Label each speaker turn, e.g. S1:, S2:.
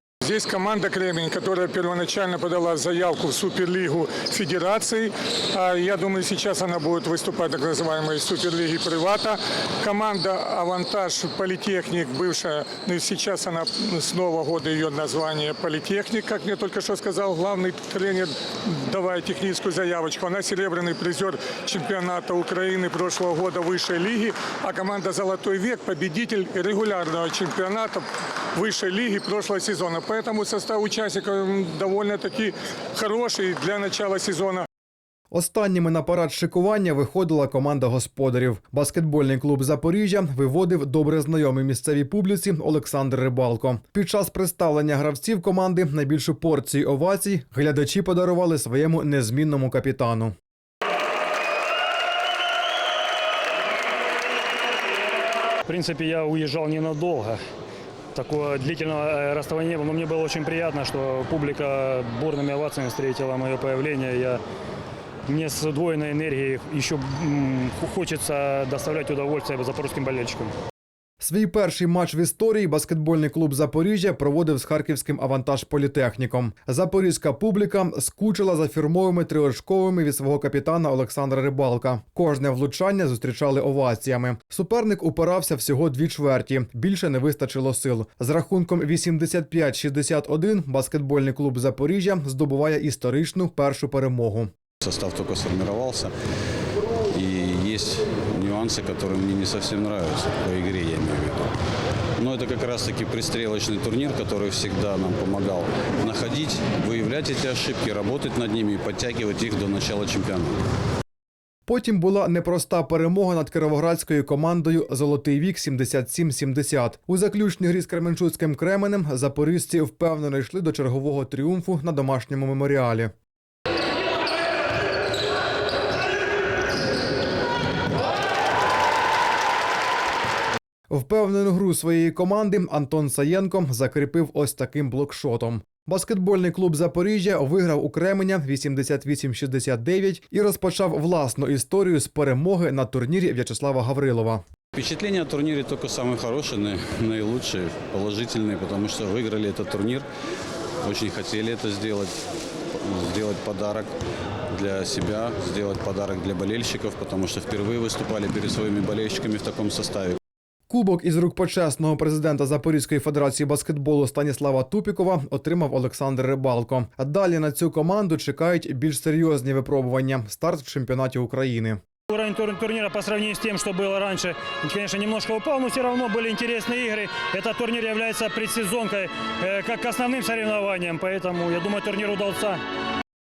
S1: Здесь команда «Кремень», которая первоначально подала заявку в Суперлигу Федерации. Я думаю, сейчас она будет выступать так называемой Суперлиге Привата. Команда «Авантаж Политехник», бывшая, ну и сейчас она с нового года ее название «Политехник», как мне только что сказал главный тренер, давая техническую заявочку. Она серебряный призер чемпионата Украины прошлого года высшей лиги, а команда «Золотой век» победитель регулярного чемпионата высшей лиги прошлого сезона. Поэтому состав участников довольно-таки хороший для начала сезона.
S2: Останніми на парад шикування виходила команда господарів. Баскетбольний клуб Запоріжжя виводив добре знайомий місцевій публіці Олександр Рибалко. Під час представлення гравців команди найбільшу порцію овацій глядачі подарували своєму незмінному капітану.
S3: В принципе, я уезжал ненадолго такого длительного э, расставания не было. Но мне было очень приятно, что публика бурными овациями встретила мое появление. Я мне с удвоенной энергией еще хочется доставлять удовольствие запорожским болельщикам.
S2: Свій перший матч в історії баскетбольний клуб Запоріжжя проводив з харківським авантаж політехніком. Запорізька публіка скучила за фірмовими триочковими від свого капітана Олександра Рибалка. Кожне влучання зустрічали оваціями. Суперник упирався всього дві чверті. Більше не вистачило сил. З рахунком 85-61 баскетбольний клуб Запоріжжя здобуває історичну першу перемогу.
S4: Состав только сформировался, и есть нюансы, которые мне не совсем нравятся по игре, я имею в виду. Но это как раз-таки пристрелочный турнир, который всегда нам помогал находить, выявлять эти ошибки, работать над ними и подтягивать их до начала чемпионата.
S2: Потім була непроста перемога над кировоградською командою Золотий вік 77-70». У заключній грі з Кременчуцьким Кременем запорізьці впевнено йшли до чергового тріумфу на домашньому меморіалі. Впевнену гру своєї команди Антон Саєнко закріпив ось таким блокшотом. Баскетбольний клуб Запоріжжя виграв у Кременя 88-69 і розпочав власну історію з перемоги на турнірі В'ячеслава Гаврилова.
S4: Впечатления о турнире только самые хорошие, наилучшие, положительные, потому что выиграли этот турнир, очень хотели это сделать, сделать подарок для себя, сделать подарок для болельщиков, потому что впервые выступали перед своими болельщиками в таком составе.
S2: Кубок із рук почесного президента Запорізької федерації баскетболу Станіслава Тупікова отримав Олександр Рибалко. А далі на цю команду чекають більш серйозні випробування старт в чемпіонаті України.
S3: Уровень турніра по сравнению с тем, что было раньше, конечно, немножко упал, но все равно были интересные игры. Этот турнир является предсезонкой, э, как основным соревнованием, поэтому, я думаю, турнир удался.